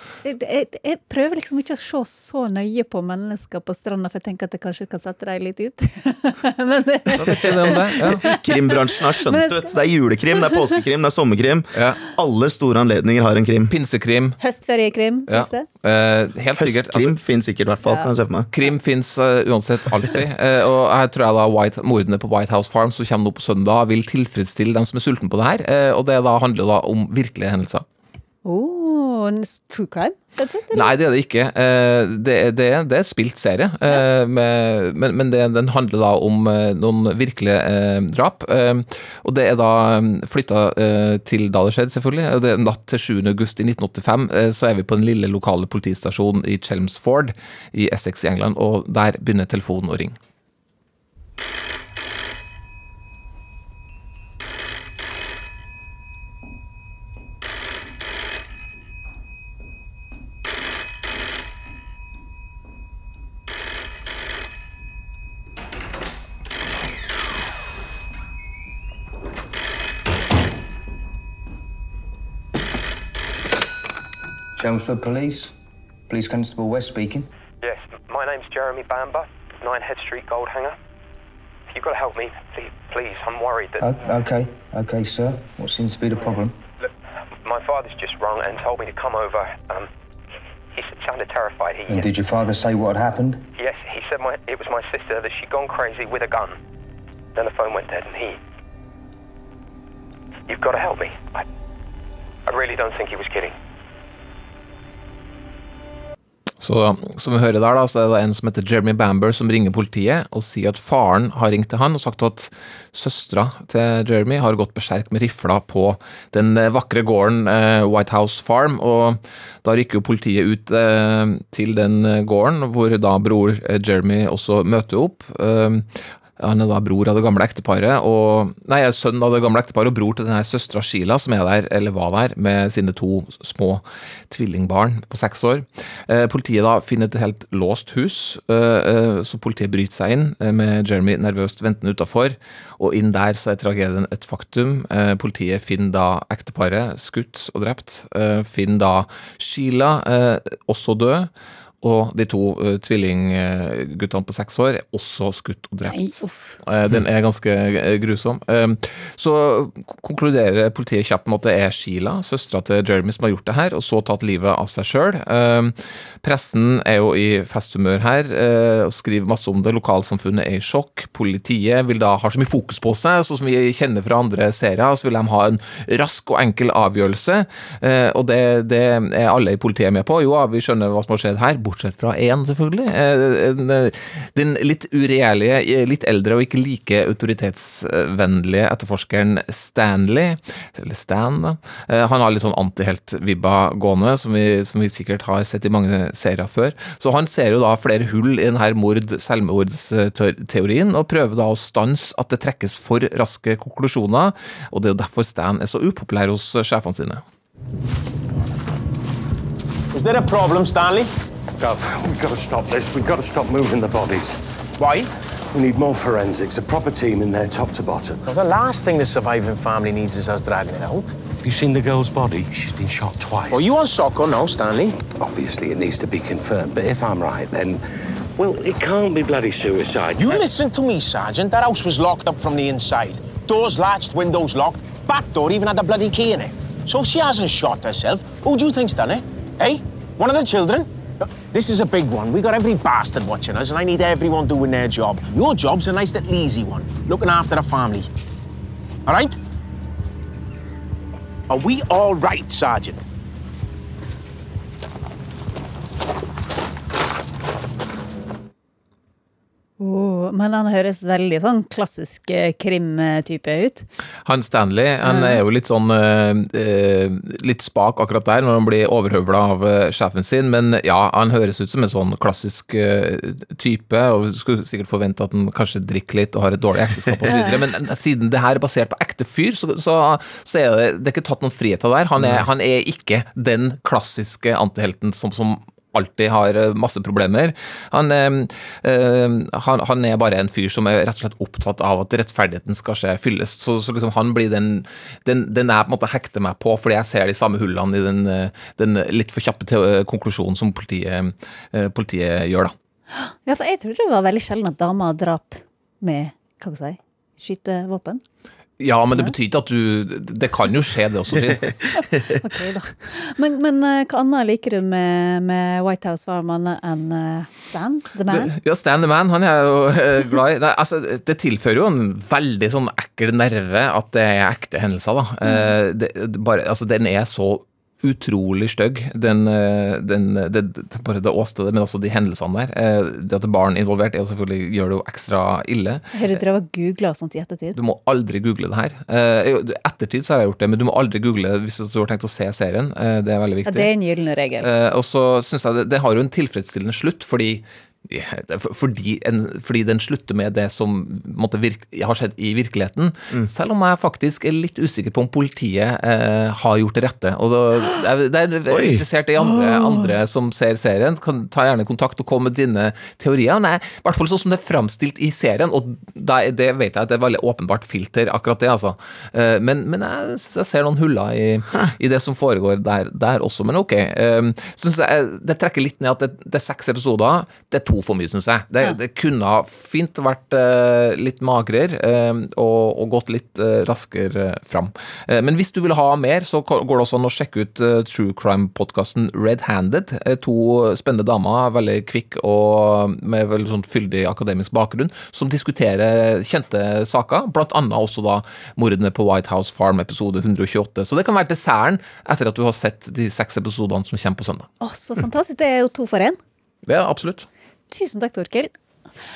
Jeg, jeg, jeg prøver liksom ikke å se så nøye på mennesker på stranda, for jeg tenker at jeg kanskje kan sette dem litt ut. Men det? Ja. Krimbransjen har skjønt det. Det er julekrim, det er påskekrim, det er sommerkrim. Ja. Alle store anledninger har en krim. Pinsekrim. høstferiekrim, Ja. det? Eh, helt sikkert. Høstkrim Altså, finnes sikkert, i hvert fall. kan jeg se for meg. krim fins uansett alltid. Uh, og tror jeg da White, mordene på White House Farm som kommer nå på søndag, vil tilfredsstille dem som er sultne på det her. Eh, og det da handler da om virkelige hendelser. Oh, en true crime? og? Nei, det er det ikke. Eh, Det, er- det, det er spilt serie, ja. men, men det, den handler da om eh, noen virkelige eh, drap. eh, Og det er da flytta til da det skjedde, selvfølgelig. Det er natt til 7. august i 1985. eh, Så er vi på den lille lokale politistasjonen i Chelmsford i Essex i England, og der begynner telefonen å ringe. Chelmsford Police. Police Constable West speaking. Yes, my name's Jeremy Bamber, 9 Head Street Gold Hanger. You've got to help me, please. please. I'm worried that okay, okay, sir. What seems to be the problem? look, my father's just rung and told me to come over. Um, he sounded terrified. He And did your father say what had happened? yes, he said my it was my sister that she'd gone crazy with a gun. Then the phone went dead, and he. You've got to help me. I, I really don't think he was kidding. Så som vi hører der, da, så er det en som heter Jeremy Bamber som ringer politiet og sier at faren har ringt til han og sagt at søstera til Jeremy har gått berserk med rifla på den eh, vakre gården eh, White House Farm. Og da rykker jo politiet ut eh, til den gården, hvor da bror Jeremy også møter opp. Han er da bror av det gamle ekteparet, og Nei, sønn av det gamle ekteparet og bror til denne søstera Sheila, som er der, eller var der, med sine to små tvillingbarn på seks år. Eh, politiet da finner et helt låst hus, eh, eh, så politiet bryter seg inn eh, med Jeremy nervøst ventende utafor, og inn der så er tragedien et faktum. Eh, politiet finner da ekteparet skutt og drept, eh, finner da Sheila også død. Og de to uh, tvillingguttene på seks år er også skutt og drept. Nei. Eh, Den er ganske eh, grusom. Eh, Så konkluderer politiet kjapt med at det er Sheila, søstera til Jeremy, som har gjort det her, og så tatt livet av seg sjøl. Pressen er jo i festhumør her eh, og skriver masse om det. Lokalsamfunnet er i sjokk. Politiet vil da ha så mye fokus på seg, sånn som vi kjenner fra andre serier. Så vil de ha en rask og enkel avgjørelse, eh, og det, det er alle i politiet med på. Jo, vi skjønner hva som har skjedd her, bortsett fra én, selvfølgelig. Eh, eh, Den litt uregjerlige, eh, litt eldre og ikke like autoritetsvennlige etterforskeren Stanley, eller Stan, da. Han har litt sånn antihelt-vibba gående, som vi, som vi sikkert har sett i mange serier før. Så han ser jo da flere hull i denne mord-selvmordsteorien, og prøver da å stanse at det trekkes for raske konklusjoner, og det er jo derfor Stan er så upopulær hos sjefene sine. Is there a problem, Stanley? Gov, we've got to stop this. We've got to stop moving the bodies. Why? We need more forensics, a proper team in there, top to bottom. Well, the last thing the surviving family needs is us dragging it out. Have you seen the girl's body? She's been shot twice. Well, you on Soccer now, Stanley? Obviously, it needs to be confirmed, but if I'm right, then. Well, it can't be bloody suicide. You listen to me, Sergeant. That house was locked up from the inside. Doors latched, windows locked. Back door even had a bloody key in it. So if she hasn't shot herself, who do you think's done it? Hey? One of the children? This is a big one. We got every bastard watching us, and I need everyone doing their job. Your job's a nice little easy one, looking after the family. All right? Are we all right, Sergeant? Men han høres veldig sånn klassisk krimtype ut. Han Stanley han er jo litt sånn eh, eh, litt spak akkurat der når han blir overhøvla av eh, sjefen sin, men ja, han høres ut som en sånn klassisk eh, type, og skulle sikkert forvente at han kanskje drikker litt og har et dårlig ekteskap osv., men eh, siden det her er basert på ekte fyr, så, så, så er det, det er ikke tatt noen friheter der. Han er, han er ikke den klassiske antihelten som, som alltid har eh, masse problemer. Han, eh, han, han er bare en fyr som er rett og slett opptatt av at rettferdigheten skal skje fylles. Så, så liksom han blir den, den, den jeg på en måte hekter meg på, fordi jeg ser de samme hullene i den, den litt for kjappe konklusjonen som politiet, politiet gjør, da. Ja, for jeg trodde det var veldig sjelden at damer drap med hva skal jeg si, skytevåpen. Ja, men det betyr ikke at du Det kan jo skje, det også, Finn. Ok, da. Men, men eh, hva annet liker du med, med White House Farm enn eh, Stan, the man? Ja, Stan the Man, han er jo eh, glad i Nei, altså, Det tilfører jo en veldig sånn ekkel nerve at det er ekte hendelser, da. Det, det bare, altså, den er så utrolig stygg, den, eh, den det, det, Bare det åstedet, men også de hendelsene der. Eh, Det at det er barn involvert, er jo selvfølgelig, gjør det jo ekstra ille. Har du dere og googla sånt i ettertid? Du må aldri google det her. Eh, ettertid så har jeg gjort det, men du må aldri google det hvis du har tenkt å se serien. Eh, Det er veldig viktig. Ja, det er en gyllen regel. Eh, og så syns jeg det, det har jo en tilfredsstillende slutt, fordi Fordi, en, fordi den slutter med det som måtte virke, har skjedd i virkeligheten. Mm. Selv om jeg faktisk er litt usikker på om politiet eh, har gjort det rette. Og da, det er, er interessert i andre, andre som ser serien. Kan ta gjerne kontakt og komme med dine teorier. Nei, I hvert fall sånn som det er framstilt i serien, og da, det vet jeg at det er veldig åpenbart filter, akkurat det, altså. Eh, men, men jeg, jeg ser noen huller i, i det som foregår der, der også, men ok. Synes jeg, det trekker litt ned at det, det er seks episoder. Det er to for mye, syns jeg. Det, det kunne ha fint vært uh, litt magrere uh, og, og gått litt uh, raskere fram. Men hvis du vil ha mer, så går det også an å sjekke ut true crime-podkasten Red Handed. To spennende damer, veldig kvikk og med veldig sånn fyldig akademisk bakgrunn, som diskuterer kjente saker, annet også da mordene på White House Farm episode 128. Så det kan være desserten etter at du har sett de seks episodene som kommer på søndag. Å, så fantastisk. Det er jo to for én. Ja, absolutt. Tusen takk, Torkil.